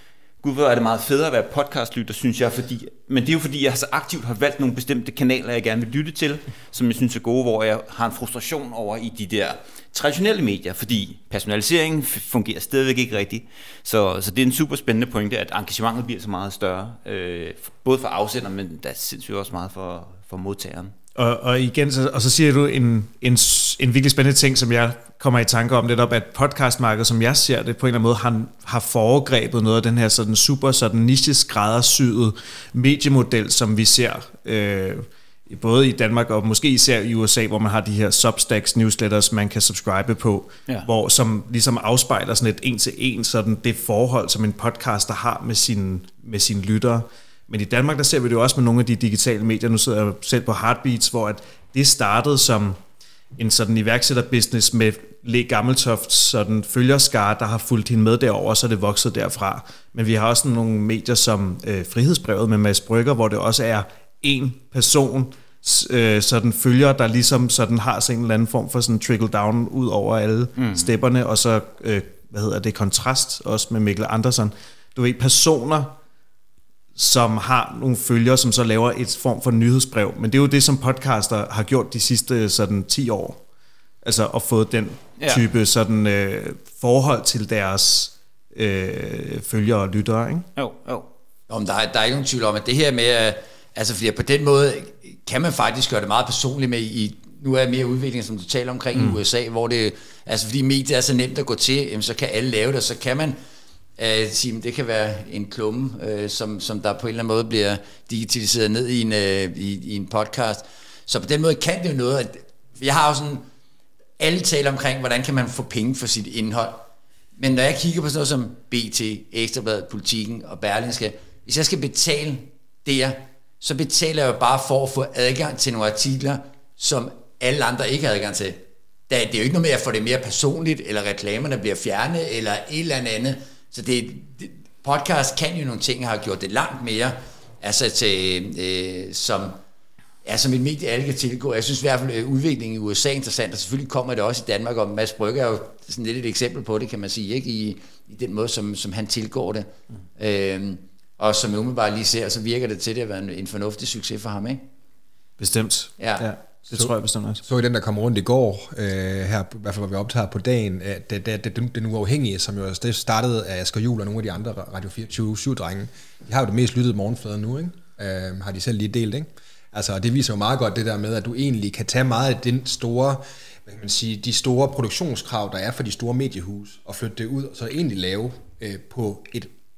Gud, hvor er det meget federe at være podcastlytter, synes jeg. Fordi, men det er jo fordi, jeg så aktivt har valgt nogle bestemte kanaler, jeg gerne vil lytte til, som jeg synes er gode, hvor jeg har en frustration over i de der traditionelle medier, fordi personaliseringen fungerer stadigvæk ikke rigtigt. Så, så det er en super spændende pointe, at engagementet bliver så meget større, øh, både for afsenderen, men der er sindssygt også meget for, for modtageren. Og, og igen, så, og så siger du en, en, en virkelig spændende ting, som jeg kommer i tanke om, netop at podcastmarkedet, som jeg ser det, på en eller anden måde har, har foregrebet noget af den her sådan super sådan niche-skræddersyede mediemodel, som vi ser øh, både i Danmark og måske især i USA, hvor man har de her Substacks newsletters, man kan subscribe på, ja. hvor som ligesom afspejler sådan et en til en sådan det forhold, som en podcaster har med sin med sine lyttere. Men i Danmark, der ser vi det jo også med nogle af de digitale medier. Nu sidder jeg selv på Heartbeats, hvor at det startede som en sådan iværksætterbusiness med Le Gammeltoft sådan følgerskare, der har fulgt hende med derover, så er det vokset derfra. Men vi har også nogle medier som øh, Frihedsbrevet med Mads Brygger, hvor det også er en person, øh, sådan følger, der ligesom sådan har sådan en eller anden form for sådan trickle down ud over alle mm. stepperne, og så, øh, hvad hedder det, kontrast også med Mikkel Andersen. Du ved, personer, som har nogle følgere, som så laver et form for nyhedsbrev. Men det er jo det, som podcaster har gjort de sidste sådan 10 år. Altså at få den type ja. sådan øh, forhold til deres øh, følgere og lyttere, ikke? Jo, jo. Om der, er, der er ikke nogen tvivl om, at det her med, altså fordi på den måde kan man faktisk gøre det meget personligt med i, nu er mere udvikling, som du taler omkring mm. i USA, hvor det, altså fordi medier er så nemt at gå til, jamen, så kan alle lave det, så kan man øh, sige, det kan være en klumme, øh, som, som der på en eller anden måde bliver digitaliseret ned i en, øh, i, i en podcast. Så på den måde kan det jo noget, at jeg har jo sådan, alle taler omkring, hvordan kan man få penge for sit indhold. Men når jeg kigger på sådan noget som BT, Ekstrabladet, Politiken og Berlingske, hvis jeg skal betale der, så betaler jeg jo bare for at få adgang til nogle artikler, som alle andre ikke har adgang til. Det er jo ikke noget med at få det mere personligt, eller reklamerne bliver fjernet, eller et eller andet. Så det, det podcast kan jo nogle ting, har gjort det langt mere, altså til, øh, som, ja, som et medie, alle kan tilgå. Jeg synes i hvert fald, at udviklingen i USA er interessant, og selvfølgelig kommer det også i Danmark, og Mads Brygge er jo sådan lidt et eksempel på det, kan man sige, ikke? I, i den måde, som, som han tilgår det. Mm. Øhm, og som jeg umiddelbart lige ser, så virker det til det at være en, en fornuftig succes for ham, ikke? Bestemt. Ja. ja. Det så, tror jeg bestemt også. Så i den, der kom rundt i går, øh, her, i hvert fald hvor vi optager på dagen, at det, det, det, den, den uafhængige, som jo det startede af Asger Juhl og nogle af de andre Radio 24-7-drenge, de har jo det mest lyttede morgenflade nu, ikke? Øh, har de selv lige delt, ikke? Altså, det viser jo meget godt det der med, at du egentlig kan tage meget af den store, hvad kan man sige, de store produktionskrav, der er for de store mediehus, og flytte det ud, og så egentlig lave øh, på et,